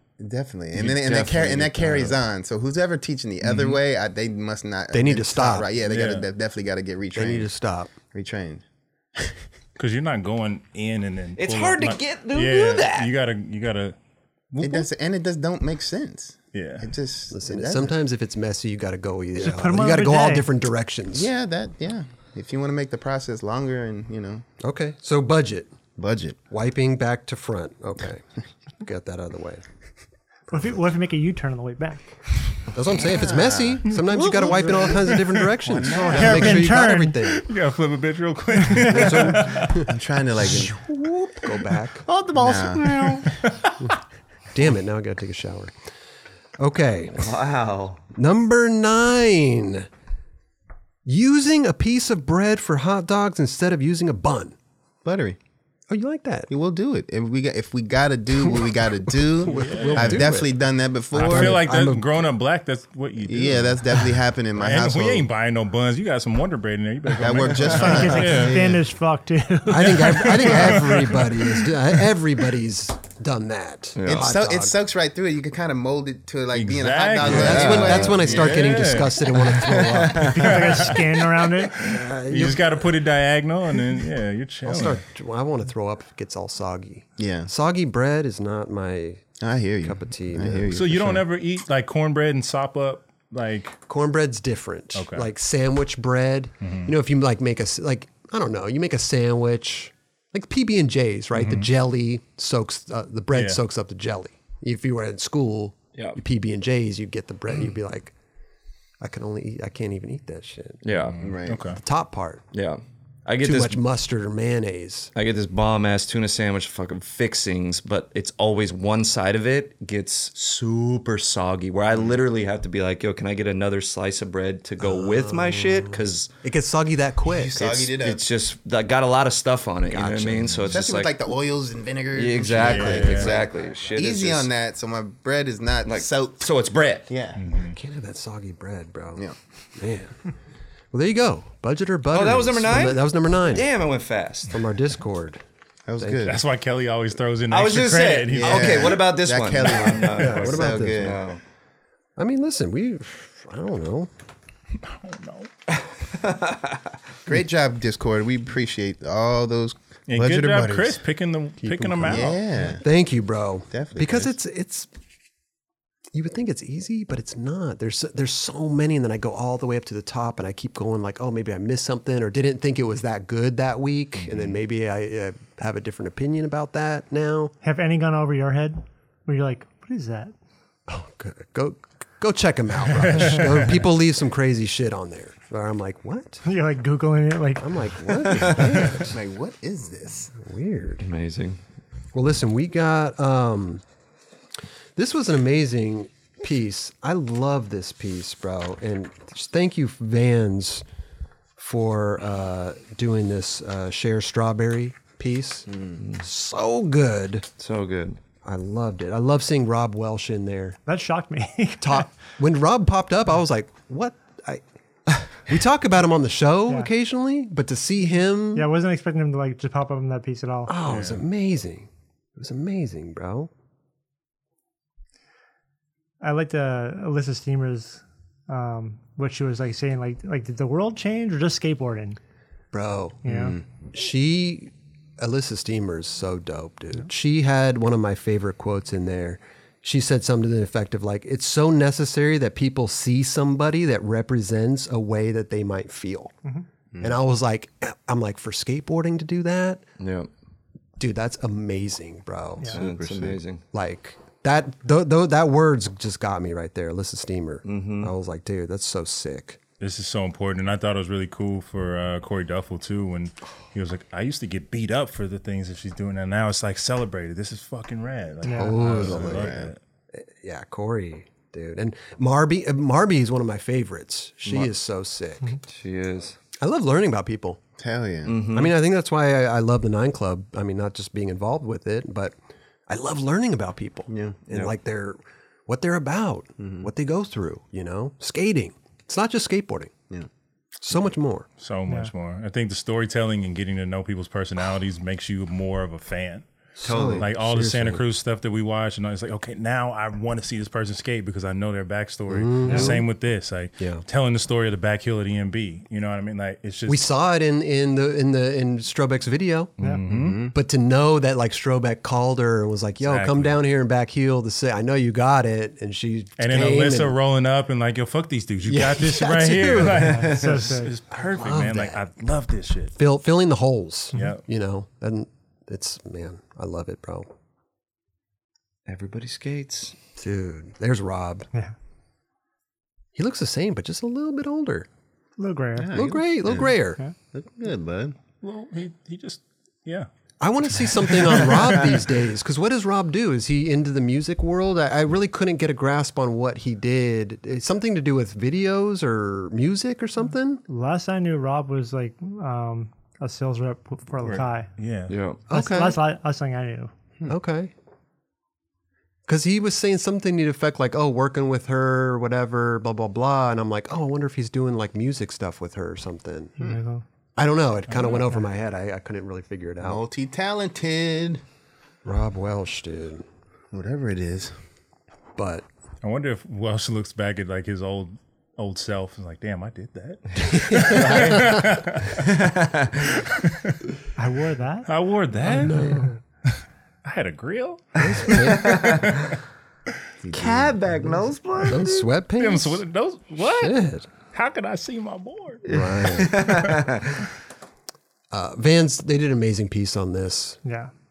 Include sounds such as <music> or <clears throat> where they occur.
Definitely. And then and that, car- and that carries on. So who's ever teaching the other way, I, they must not. Mm-hmm. They need to stop. Right. Yeah. They Yeah. gotta they definitely got to get retrained. They need to stop. retrained. Because you're not going in and then. It's pull hard up, to not- get to yeah, do that. You gotta, you gotta. It does, and it just don't make sense. Yeah. It just it Listen, doesn't. sometimes if it's messy, you got to go either. put 'em you on got to every go all day. different directions. Yeah, that yeah. If you want to make the process longer and you know Okay. So budget budget, wiping back to front. <laughs> Okay. Got that out of the way. what, if you, what if you make a U turn on the way back? That's what I'm saying. If it's messy, sometimes you got to wipe in all kinds of different directions. You gotta make sure Hairpin you got turn. everything. You gotta flip a bitch real quick. I'm trying <laughs> to like Whoop, go back. hold the balls. Damn it, now I gotta take a shower. Okay, Wow. number nine. Using a piece of bread for hot dogs instead of using a bun. Buttery. Oh, you like that? We will do it if we got, if we gotta do what we gotta <laughs> do. I've do definitely done that before. I feel like that I'm a- grown up black. That's what you do. yeah, that's definitely happened in my And household. we ain't buying no buns. You got some Wonder Bread in there. You better go that make worked just <laughs> Because fine. like thin as fuck too. <laughs> I think ev- I think everybody is do- everybody's done that. Hot It, so, dog. it soaks right through it. You can kind of mold it to like being a hot dog. Exactly. that's Yeah. when that's when I start getting Yeah. disgusted and want to throw up. <laughs> Because like a skin around it. You just got to put it diagonal, and then yeah, you're chilling. I'll start. well, I want to throw up. If it gets all soggy. Yeah. Soggy bread is not my I hear you. cup of tea. I man. hear you. so you don't ever eat like cornbread and sop up like cornbread's different. Like sandwich bread. You know, if you like make a s- like I don't know, you make a sandwich like PB and J's, right? The jelly soaks uh, the bread Yeah. soaks up the jelly. If you were in school, Yeah. PB and J's, you'd get the bread. You'd be like, I can only eat. I can't even eat that shit. Yeah. right. okay. The top part. Yeah. I get too this much mustard or mayonnaise. I get this bomb ass tuna sandwich fucking fixings, but it's always one side of it gets super soggy where I literally have to be like, yo, can I get another slice of bread to go with my shit? Cause It gets soggy that quick. Soggy it's, it up. it's just that got a lot of stuff on it. You know what I mean? So it's Especially just like, with like the oils and vinegar. Yeah, exactly, exactly. Shit is Easy just- on that, so my bread is not like soaked. So it's bread. Yeah. Can't have that soggy bread, bro. Yeah. Man. Well, there you go. Budget or butter. Oh, that was number nine? That was number nine. Damn, I <laughs> went fast. From our Discord. That was good. That's why Kelly always throws in I was extra just credit. saying. He's Yeah. like, Okay, what about this That one? <laughs> Kelly one. No, no, What So about this? good. no. I mean, listen, we, I don't know. Great job, Discord. We appreciate all those And budget good or job, butters. Chris, Oh, picking them, picking them out. Yeah. Thank you, bro. Definitely, Because it's, Chris. it's, you would think it's easy, but it's not. There's so- there's so many, and then I go all the way up to the top, and I keep going like, oh, maybe I missed something or didn't think it was that good that week, and then maybe I uh, have a different opinion about that now. Have any gone over your head where you're like, what is that? <laughs> go Oh, go, go check them out, Raj. Go- people leave some crazy shit on there. Where I'm like, what? You're like Googling it, like, I'm like, what? is that? <laughs> Like, what is this? Weird. Amazing. Well, listen, we got um, this was an amazing piece. I love this piece, bro, and just thank you, Vans, for uh, doing this uh, share strawberry piece. Mm. So good. So good. I loved it. I love seeing Rob Welsh in there. that shocked me. <laughs> top. When Rob popped up, I was like, "What?" I <laughs> we talk about him on the show Yeah. occasionally, but to see him, yeah, I wasn't expecting him to like to pop up in that piece at all. oh, it was amazing. It was amazing, bro. I liked uh, Alyssa Steamer's, um, what she was like saying, like, like did the world change or just skateboarding? Bro, You know? she Alyssa Steamer is so dope, dude. She had one of my favorite quotes in there. She said something to the effect of like, "It's so necessary that people see somebody that represents a way that they might feel." And I was like, <clears throat> "I'm like for skateboarding to do that, Yeah. dude. That's amazing, bro." It's amazing. like that though th- that words just got me right there alyssa steamer i was like dude that's so sick This is so important, and I thought it was really cool for uh, Corey Duffel too. When he was like, "I used to get beat up for the things that she's doing, and now it's like celebrated. This is fucking rad." Like, I love that. yeah corey dude and marby uh, marby is one of my favorites she is so <laughs> sick She is. i love learning about people Hell yeah. Mm-hmm. i mean i think that's why I, I love the nine club i mean not just being involved with it but i love learning about people yeah Mm-hmm. and like their what they're about what they go through you know skating it's not just skateboarding yeah so much more So much more. I think the storytelling and getting to know people's personalities makes you more of a fan. totally Like all the Santa Cruz stuff that we watch, and it's like, okay, now I want to see this person skate because I know their backstory. The same with this, like Mm-hmm. Yeah. telling the story of the back hill at EMB. You know what I mean? Like it's just We saw it in in the in the in Strobeck's video. But to know that like Strobeck called her and was like, "Yo, come Exactly. down here and back heel to say I know you got it," and she and then came Alyssa and- rolling up and like, yo, fuck these dudes. You Yeah, got <laughs> this yeah, right here. dude. Like, So it's, sick. it's perfect, man. Like I love this shit. fill, filling the holes. Yeah. you know, and it's man, I love it, bro. Everybody skates. Dude, there's Rob. Yeah. He looks the same, but just a little bit older. A little grayer. A little gray, a little grayer. Look good, bud. Well, he he just yeah. I want to see something on <laughs> Rob these days because what does Rob do? Is he into the music world? I, I really couldn't get a grasp on what he did. It's something to do with videos or music or something. Last I knew, Rob was like um, a sales rep for Lakai. Yeah. Yeah. That's, Okay. that's the last thing I knew. Hmm. Okay. Because he was saying something to the effect like, "Oh, working with her, whatever, blah blah blah," and I'm like, "Oh, I wonder if he's doing like music stuff with her or something." Hmm. I don't know. It kind of went over my head. I, I couldn't really figure it out. Multi talented. Rob Welsh, dude. Whatever it is. But I wonder if Welsh looks back at like his old old self and like, damn, I did that. I wore <laughs> that. I wore that. Oh, <laughs> I had a grill. Cat back nose blood. those <laughs> Them sweatpants. sweat- those- what? Shit. How could I see my board? Right. <laughs> uh, Vans, they did an amazing piece on this. Yeah.